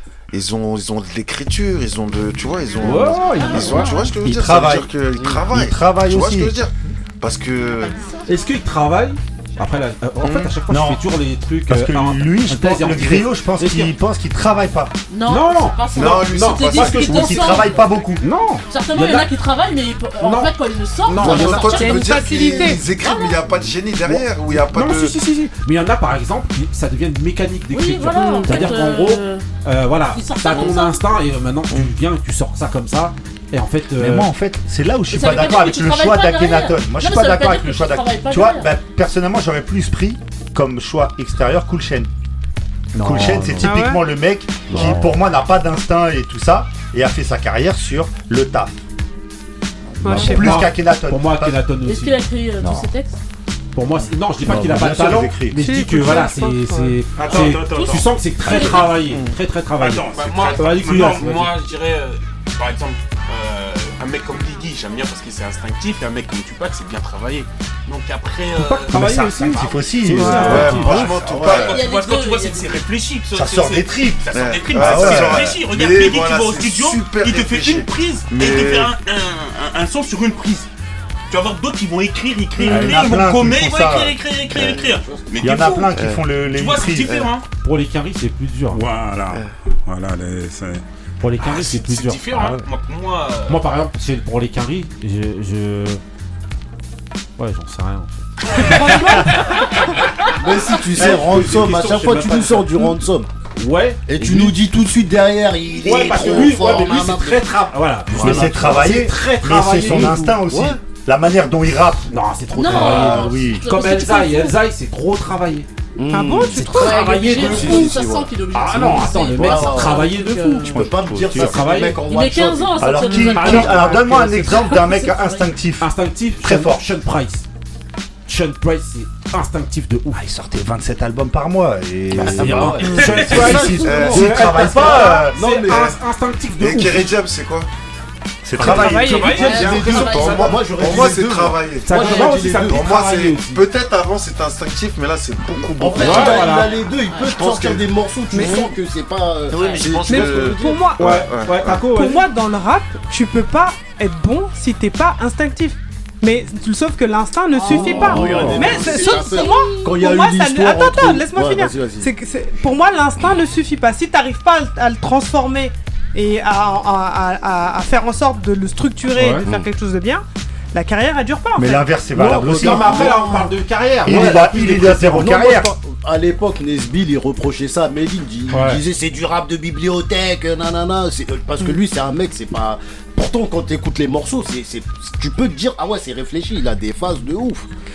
ils ont ils ont de l'écriture, ils ont de tu vois, ils ont ils, ils ont, tu vois ce que je veux ils dire, travaillent. Ça veut dire travaillent. Ils travaillent tu aussi. vois ce que je veux dire? Parce que Est-ce qu'ils travaillent? Après, là, euh, en fait, à chaque fois, Non. je fais toujours les trucs. Parce euh, que lui, je pense, le je pense qu'il pense qu'il travaille pas. Non, Non, non. Non, non, parce que je pense qu'il travaille pas beaucoup. Non Certainement, il y en a qui travaillent, mais en fait, quand ils le sortent, Non, ils il dire ils écrivent, mais il n'y a pas de génie derrière, ou il a pas Non, de. si, si, si. Mais il y en a, par exemple, qui, ça devient une mécanique d'écriture. Oui, voilà. en C'est-à-dire qu'en gros, euh, voilà, t'as ton instinct et maintenant tu viens, tu sors ça comme ça. Et en fait. Mais moi, euh, en fait, c'est là où je suis pas d'accord avec le choix d'Akenaton. Moi, je suis pas d'accord avec le choix d'Akenaton. Tu vois, bah, personnellement, j'aurais plus pris comme choix extérieur Coolchen. Coolchen, c'est typiquement le mec qui, pour moi, n'a pas d'instinct et tout ça, et a fait sa carrière sur le taf. Plus qu'Akenaton. Pour moi, Akenaton aussi. Est-ce qu'il a écrit tous ses textes pour moi, non, je dis pas qu'il a pas de talent, mais je dis que voilà, c'est. Tu sens que c'est très travaillé. Très, très travaillé. Moi, je dirais, par exemple, euh, un mec comme Guigui, j'aime bien parce qu'il c'est instinctif, et un mec comme Tupac, c'est bien travaillé. Donc après. Euh... c'est instinctif aussi. Franchement, tu vois, c'est que c'est réfléchi. Ça sort des tripes. Ça sort des tripes, c'est ah réfléchi. Regarde, Guigui, tu vas au studio, il te fait une prise, et il te fait un son sur une prise tu vas voir d'autres qui vont écrire, écrire, écrire, ils vont ils vont écrire, écrire, ah, écrire, écrire. Mais il y en a plein qui font les Tu vois, c'est différent. Pour les caries, c'est plus dur. Voilà. Voilà, les, pour les quinries, ah, c'est plus dur. Ah moi, euh, moi, par exemple, c'est pour les quinries, je, je... Ouais, j'en sais rien en fait. Mais si tu eh, sais, ransom, à chaque fois tu nous sors du ransom. Ouais. Et tu nous dis tout de suite derrière, il ouais, est parce trop que lui, fort, ouais, mais lui, c'est très tra... voilà. Mais c'est travaillé, très travaillé. c'est son instinct aussi. La manière dont il rappe. Non, c'est trop travaillé. Oui. Comme Elzaï, Elzaï, c'est trop travaillé. Mmh. Ah bon, tu trouves Travailler de fou Ça sent qu'il est obligé. Ah non, attends, le mec, c'est travailler de fou. Je peux pas me dire ça, c'est mec en Il est 15 ans, ça Alors donne-moi un exemple d'un mec instinctif. Instinctif Très fort. Sean Price. Sean Price, c'est instinctif de ouf. Ah, il sortait 27 albums par mois. Et. Sean Price, il travaille pas. Non, mais instinctif de ouf. Et Kerry James, c'est quoi? C'est travailler. Pour moi, Pour moi, c'est travailler. Pour moi, travailler c'est peut-être avant c'était instinctif, mais là c'est beaucoup En beaucoup. fait, moins. il, a, les deux, il peut Je te pense sortir des morceaux, tu Mais- sens que c'est pas. euh, Oui, mais je pense Mais que- pour moi, pour moi, dans le rap, tu peux pas être bon si t'es pas instinctif. Mais sauf que l'instinct ne suffit pas. regardez, Mais Oh, c'est c'est- sauf pour c'est- moi, quand il y a pour moi, ça attends, attends, laisse-moi Ouais, finir. C'est c'est- pour moi, l'instinct ne suffit pas. Si t'arrives pas à le transformer et à, à, à, faire en sorte de le structurer et de faire quelque chose de bien, la carrière elle dure pas. Mais l'inverse c'est valable aussi. Non, mais après là, on parle de carrière. Il, est, il, zéro carrière. Non, à l'époque, Nesbill il reprochait ça à Medine. Il, disait c'est du rap de bibliothèque, nanana. Euh, parce que lui, c'est un mec, c'est pas. Pourtant, quand t'écoutes les morceaux, c'est, tu peux te dire ah ouais, c'est réfléchi, il a des phases de ouf.